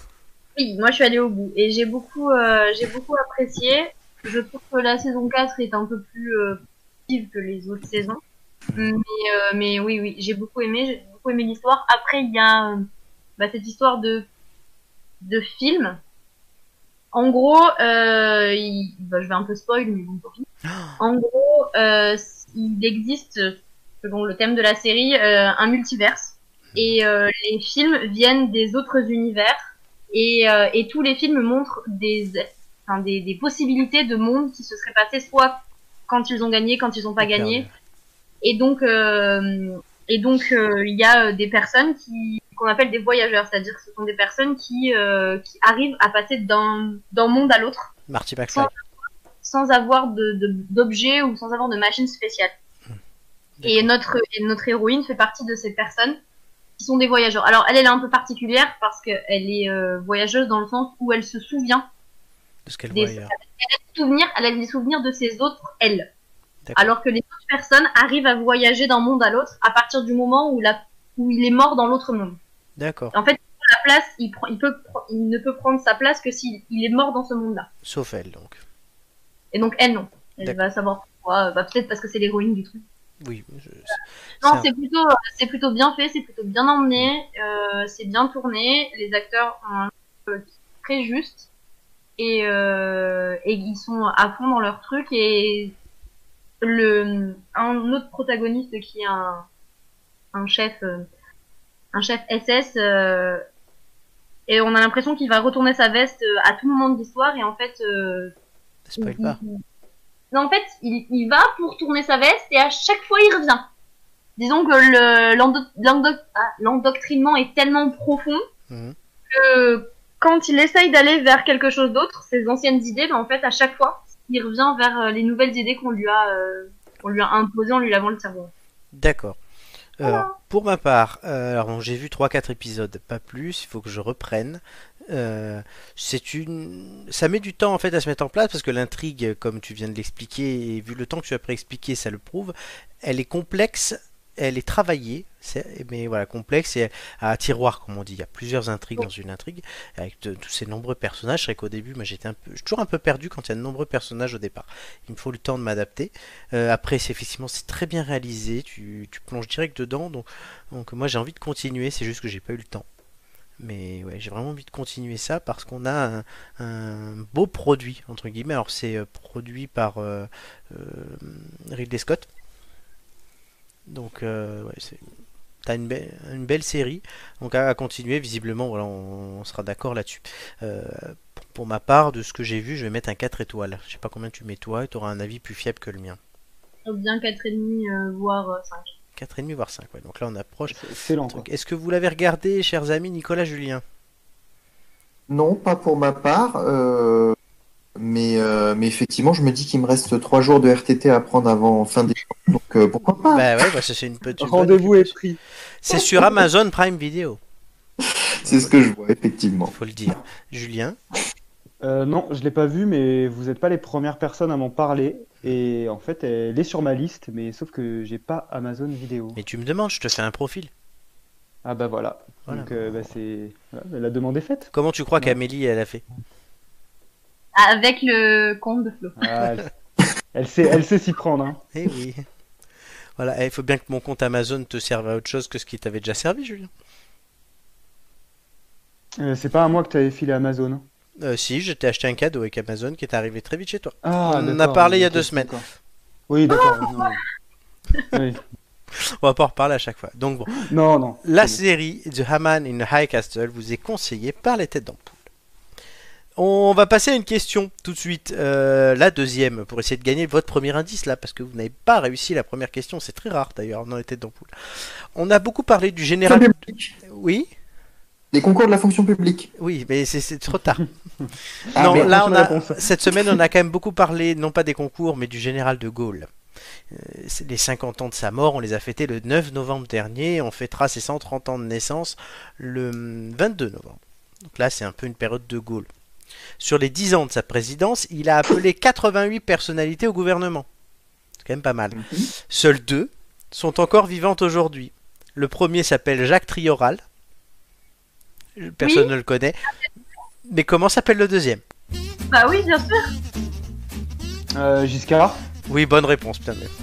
Oui, moi je suis allée au bout et j'ai beaucoup, euh, j'ai beaucoup apprécié. Je trouve que la saison 4 est un peu plus euh, vive que les autres saisons. Mais, euh, mais oui, oui, j'ai beaucoup aimé, j'ai beaucoup aimé l'histoire. Après, il y a euh, bah, cette histoire de, de film. En gros, euh, il- bah, je vais un peu spoil, mais bon, tant pis. En gros, euh, il existe, selon le thème de la série, euh, un multiverse. Et euh, les films viennent des autres univers et, euh, et tous les films montrent des, enfin, des, des possibilités de monde qui se seraient passées soit quand ils ont gagné, quand ils n'ont pas gagné. Et donc, euh, et donc, euh, il y a euh, des personnes qui qu'on appelle des voyageurs, c'est-à-dire que ce sont des personnes qui, euh, qui arrivent à passer d'un d'un monde à l'autre Marty McFly. sans avoir de- de- d'objet ou sans avoir de machine spéciale. Hmm. Et notre, et notre héroïne fait partie de ces personnes qui sont des voyageurs. Alors, elle, elle est un peu particulière parce qu'elle est euh, voyageuse dans le sens où elle se souvient, De ce qu'elle des- voit ailleurs. souvenir, elle a des souvenirs de ses autres elles. D'accord. Alors que les autres personnes arrivent à voyager d'un monde à l'autre à partir du moment où, la, où il est mort dans l'autre monde. D'accord. En fait, la place, il, prend- il, peut, pr- il ne peut prendre sa place que s'il il est mort dans ce monde-là. Sauf elle, donc. Et donc, elle, non. Elle D'accord. va savoir pourquoi. euh, bah, Peut-être parce que c'est l'héroïne du truc. Oui. je- Non, c'est un- c'est plutôt, euh, c'est plutôt bien fait, c'est plutôt bien emmené, euh, c'est bien tourné, les acteurs ont un jeu très juste et, euh, et ils sont à fond dans leur truc et le un autre protagoniste qui est un, un chef euh, un chef SS euh, et on a l'impression qu'il va retourner sa veste euh, à tout moment de l'histoire et en fait euh, spoil il- pas. il- Mm, Non, en fait, il, il va pour tourner sa veste et à chaque fois il revient. Disons que le- l'endo- l'endo- ah, l'endoctrinement est tellement profond Mhm. que quand il essaye d'aller vers quelque chose d'autre, ses anciennes idées, ben, en fait, à chaque fois, il revient vers euh, les nouvelles idées qu'on lui a, euh, qu'on lui a imposées en lui lavant le cerveau. D'accord. Alors, pour ma part, euh, alors bon, j'ai vu 3-4 épisodes, pas plus, il faut que je reprenne. Euh, c'est une... Ça met du temps en fait à se mettre en place parce que l'intrigue, comme tu viens de l'expliquer, et vu le temps que tu as préexpliqué, ça le prouve, elle est complexe, elle est travaillée, c'est- mais voilà, complexe et à tiroir, comme on dit. Il y a plusieurs intrigues dans une intrigue, avec de- tous ces nombreux personnages. C'est vrai qu'au début, moi j'étais un peu... je suis toujours un peu perdu quand il y a de nombreux personnages au départ. Il me faut le temps de m'adapter. Euh, après, c'est effectivement c'est très bien réalisé, tu, tu plonges direct dedans, donc, donc moi j'ai envie de continuer, c'est juste que j'ai pas eu le temps. Mais ouais, j'ai vraiment envie de continuer ça parce qu'on a un, un beau produit, entre guillemets. Alors c'est euh, produit par euh, euh, Ridley Scott. Donc euh, ouais, c'est... T'as une, be- une belle série, donc à, à continuer, visiblement, voilà, on, on sera d'accord là-dessus. Euh, pour, pour ma part, de ce que j'ai vu, je vais mettre un 4 étoiles. Je sais pas combien tu mets toi, et tu auras un avis plus fiable que le mien. Bien 4,5 euh, voire 5. 4,5 4,5 voire 5. Ouais. Donc là, on approche. C'est excellent. Truc. Est-ce que vous l'avez regardé, chers amis Nicolas Julien Non, pas pour ma part. euh, Mais, euh, mais effectivement, je me dis qu'il me reste trois jours de RTT à prendre avant fin décembre. Donc euh, pourquoi pas Bah ouais, bah, ça, c'est une petite. quoi. Ah. Rendez-vous est pris. C'est sur Amazon Prime Video, C'est ce que je vois, effectivement. faut le dire. Julien Euh, non, je l'ai pas vu, mais vous n'êtes pas les premières personnes à m'en parler. Et en fait, elle est sur ma liste, mais sauf que j'ai pas Amazon Vidéo. Mais tu me demandes, je te fais un profil. Ah bah voilà. Voilà. Donc euh, bah, c'est voilà, la demande est faite. Comment tu crois Non. qu'Amélie, elle a fait Avec le compte de Flo. Ah, elle... elle sait, elle sait s'y prendre. Hein. Eh oui. Voilà, eh, il faut bien que mon compte Amazon te serve à autre chose que ce qui t'avait déjà servi, Julien. Euh, c'est pas à moi que tu avais filé Amazon. hein. Euh, si, je t'ai acheté un cadeau avec Amazon qui est arrivé très vite chez toi. Ah, On en a d'accord, parlé il y a ok, deux semaines. Ah d'accord. Oui, d'accord. non, oui. On va pas en reparler à chaque fois. Donc bon, non, non. la c'est série The Haman in the High Castle vous est conseillée par les têtes d'ampoule. On va passer à une question tout de suite. Euh, la deuxième, pour essayer de gagner votre premier indice là, parce que vous n'avez pas réussi la première question. C'est très rare d'ailleurs dans les têtes d'ampoule. On a beaucoup parlé du général. Fonction publique. Oui, Les concours de la fonction publique. oui, mais c'est- c'est trop tard. Ah, non, mais- là, on prochaine a- réponse. cette semaine, on a quand même beaucoup parlé, non pas des concours, mais du général de Gaulle. Euh, c'est les 50 ans de sa mort, on les a fêtés le 9 novembre dernier, on fêtera ses 130 ans de naissance le hum, 22 novembre. Donc là, c'est un peu une période de Gaulle. Sur les 10 ans de sa présidence, il a appelé 88 personnalités au gouvernement. C'est quand même pas mal. Mhm. Seules deux sont encore vivantes aujourd'hui. Le premier s'appelle Jacques Trioral. Personne ne le connaît. Mais comment s'appelle le deuxième Bah oui, bien sûr. bon. Euh, Giscard. Oui, bonne réponse, bien même.